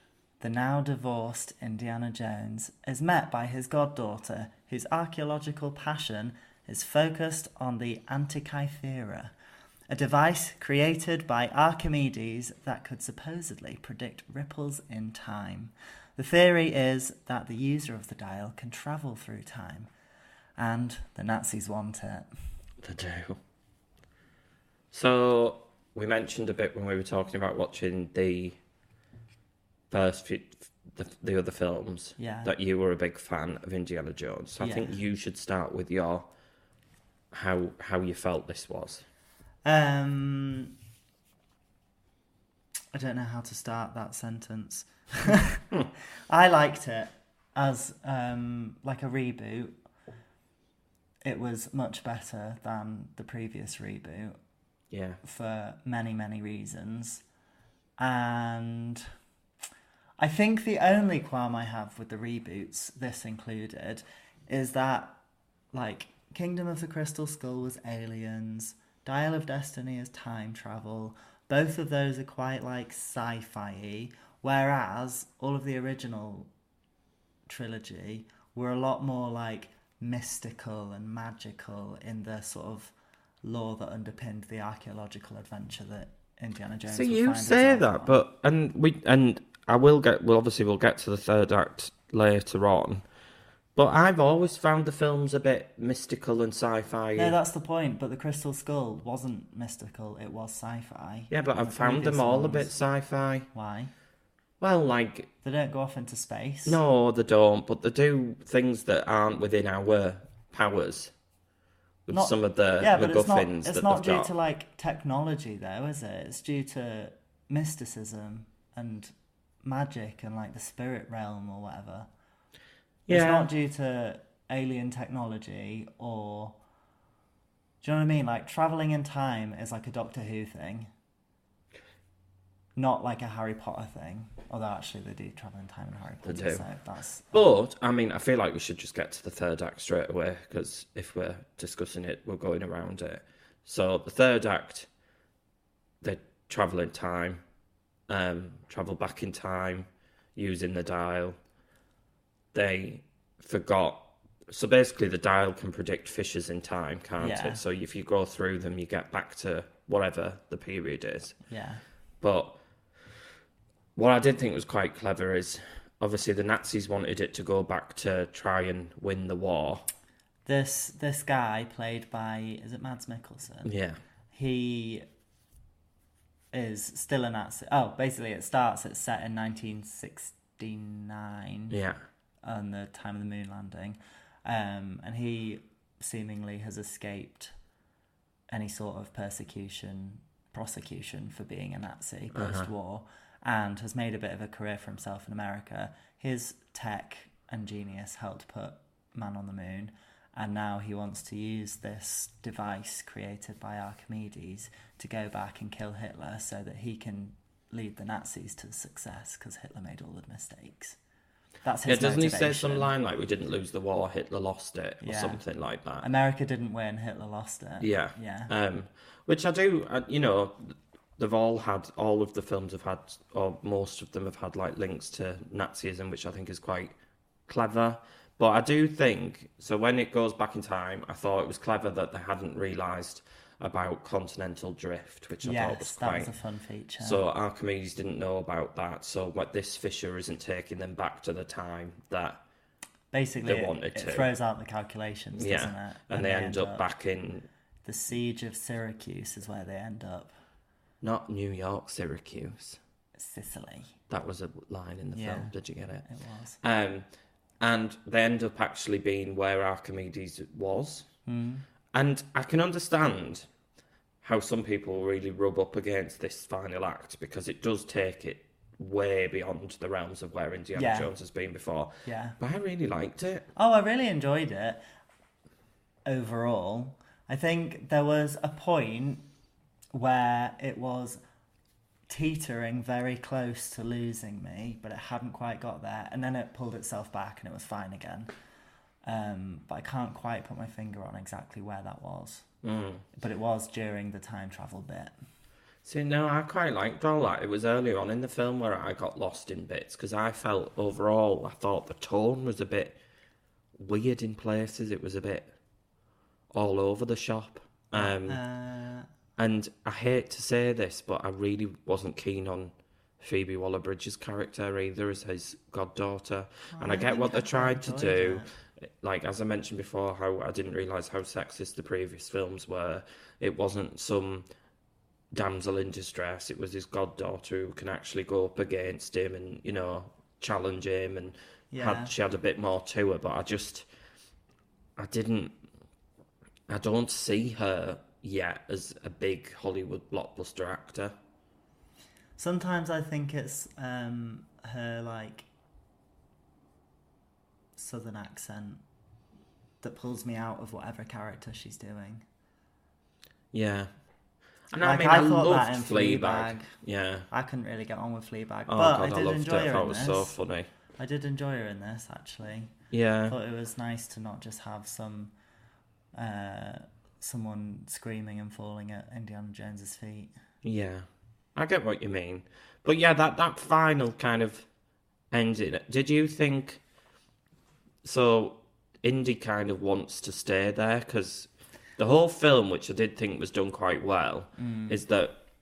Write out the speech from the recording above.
the now divorced Indiana Jones is met by his goddaughter, whose archaeological passion is focused on the Antikythera, a device created by Archimedes that could supposedly predict ripples in time. The theory is that the user of the dial can travel through time, and the Nazis want it. They do. So we mentioned a bit when we were talking about watching the first few, the, the other films Yeah. that you were a big fan of Indiana Jones. So I Yeah. think you should start with your how how you felt this was. Um, I don't know how to start that sentence. I liked it as um, like a reboot. It was much better than the previous reboot Yeah. for many, many reasons. And I think the only qualm I have with the reboots, this included, is that like Kingdom of the Crystal Skull was aliens, Dial of Destiny is time travel. Both of those are quite like sci-fi y, whereas all of the original trilogy were a lot more like mystical and magical in the sort of lore that underpinned the archaeological adventure that Indiana Jones. So would you find say himself that, on. but and we and I will get. Well, obviously, we'll get to the third act later on. But I've always found the films a bit mystical and sci-fi. no, that's the point. But the Crystal Skull wasn't mystical; it was sci-fi. yeah, but The I've found previous them all a ones- bit sci-fi. Why? Well, like They don't go off into space. no, they don't. But they do things that aren't within our powers. With Not- some of the yeah, but it's not, MacGuffins it's that not they've due got. to like technology though, is it? It's due to mysticism and magic and like the spirit realm or whatever. It's Yeah. not due to alien technology or do you know what I mean? Like traveling in time is like a Doctor Who thing, not like a Harry Potter thing. Although actually they do travel in time in Harry They Potter, do. so that's But I mean, I feel like we should just get to the third act straight away because if we're discussing it, we're going around it. So the third act, they travel in time, um, travel back in time using the dial. They forgot. So basically, the dial can predict fissures in time, can't Yeah. it? So if you go through them, you get back to whatever the period is. yeah. But what I did think was quite clever is obviously the Nazis wanted it to go back to try and win the war. This this guy played by is it Mads Mikkelsen? Yeah. he is still a Nazi. Oh, basically, it starts. It's set in 1969 Yeah. on the time of the moon landing, um, and he seemingly has escaped any sort of persecution, prosecution for being a Nazi Uh-huh. post-war, and has made a bit of a career for himself in America. His tech and genius helped put man on the moon, and now he wants to use this device created by Archimedes to go back and kill Hitler, so that he can lead the Nazis to success because Hitler made all the mistakes. That's Yeah, his doesn't he say motivation. some line like we didn't lose the war, Hitler lost it or Yeah. something like that? America didn't win, Hitler lost it. Yeah. Yeah. Um, which I do, uh, you know, they've all had, all of the films have had, or most of them have had, like links to Nazism, which I think is quite clever. But I do think, so when it goes back in time, I thought it was clever that they hadn't realised about continental drift, which I thought was yes, that quite. was a fun feature. So Archimedes didn't know about that. So like this fissure isn't taking them back to the time that Basically, they it, wanted it to. throws out the calculations, yeah, doesn't it? and they end up back in The siege of Syracuse is where they end up. not New York, Syracuse. Sicily, That was a line in the Yeah. film. Did you get it? it was. Um, and they end up actually being where Archimedes was. Hmm. And I can understand how some people really rub up against this final act because it does take it way beyond the realms of where Indiana Yeah. Jones has been before. Yeah. But I really liked it. Oh, I really enjoyed it overall. I think there was a point where it was teetering very close to losing me, but it hadn't quite got there. And then it pulled itself back and it was fine again. Um, but I can't quite put my Mm. finger on exactly where that was. But it was during the time travel bit. See, no, I quite liked all that. It was earlier on in the film where I got lost in bits because I felt overall, I thought the tone was a bit weird in places. It was a bit all over the shop. Um, And I hate to say this, but I really wasn't keen on Phoebe Waller Bridge's character either as his goddaughter. and I, get what they tried to do. Like, as I mentioned before, how I didn't realise how sexist the previous films were. It wasn't some damsel in distress. It was his goddaughter who can actually go up against him and you know challenge him, and Yeah. had she had a bit more to her. But I just, I didn't, I don't see her yet as a big Hollywood blockbuster actor. Sometimes I think it's um, her like southern accent that pulls me out of whatever character she's doing. Yeah, and Like, I I mean, I, thought that loved in Fleabag. Fleabag. Yeah. I couldn't really get on with Fleabag, Oh but god, I I, did loved it. enjoy I her thought it in was this. so funny. I did enjoy her in this actually. I Yeah. thought it was nice to not just have some uh, someone screaming and falling at Indiana Jones's feet. Yeah, I get what you mean, but yeah, that that final kind of ending. Did you think so? Indy kind of wants to stay there because the whole film, which I did think was done quite well, Mm. is that